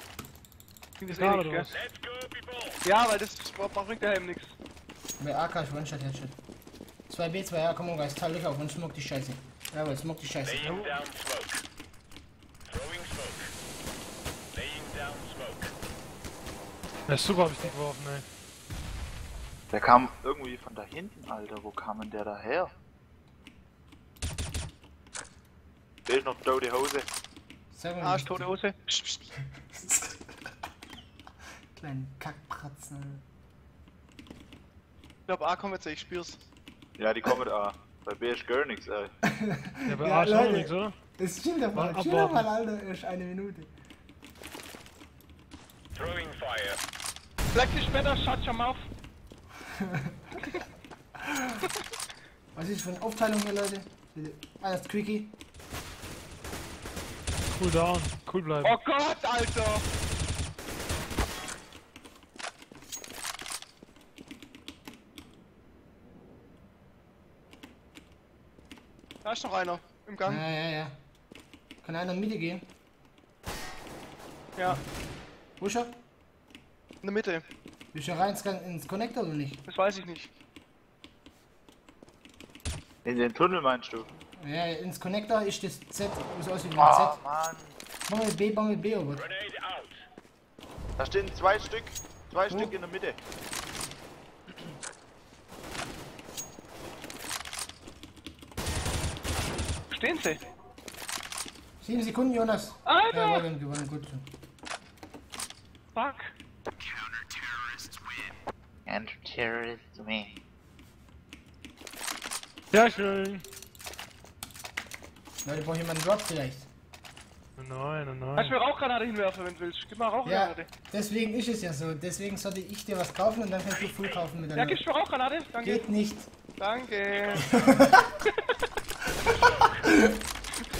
Klingt das was? gell? Ja, weil das bringt der Helm nix. Bei AK ist One-Shot, Headshot. 2B, 2A, komm on, guys, teil dich auf und smoke die Scheiße. Jawohl, smoke die Scheiße. Laying down smoke. Throwing smoke. Laying down smoke. Ja, super hab ich den geworfen, ey. Der kam irgendwie von da hinten, Alter. Wo kam denn der daher? Fehlt noch tote Hose. Mal, Arsch, tote Hose. Kleinen Kackpratzen. Ich glaub, A kommt jetzt, ich spür's. Ja, die kommen da. Bei B ist gar nichts, ey. Ja, bei Ja, Arsch auch Leute. nichts, oder? Es chill doch mal, chill doch mal. Alter, erst eine Minute. Throwing fire. Black ist better, shut your mouth. Was ist für eine Aufteilung hier, Leute? Alles Quickie. Cool down, cool bleiben. Oh Gott, Alter! Da ist noch einer im Gang. Ja, ja, ja. Kann einer in die Mitte gehen? Ja, Wo ist er? in der Mitte. Bist du rein ins, ins Connector oder nicht? Das weiß ich nicht. In den Tunnel meinst du? Ja, ins Connector ist das Z, so aus wie ein Ah, Z. Mann. Mach mal B, mach mal B, aber. Grenade out. Da stehen zwei Stück. Zwei Stück in der Mitte. Stehen sie? Sieben Sekunden, Jonas. Alter! Ja, wir haben gewonnen, gut. Fuck. Anti-Terrorist me. Sehr schön. Leute, braucht jemand einen Drop vielleicht? Nein, nein, Kannst du nein. mir Rauchgranate hinwerfen, wenn du willst? Gib mal Ja, Rauchgranate. deswegen ist es ja so. Deswegen sollte ich dir was kaufen und dann kannst du full kaufen mit Ja, der gibst du mir Rauchgranate? Danke. Geht nicht. Danke.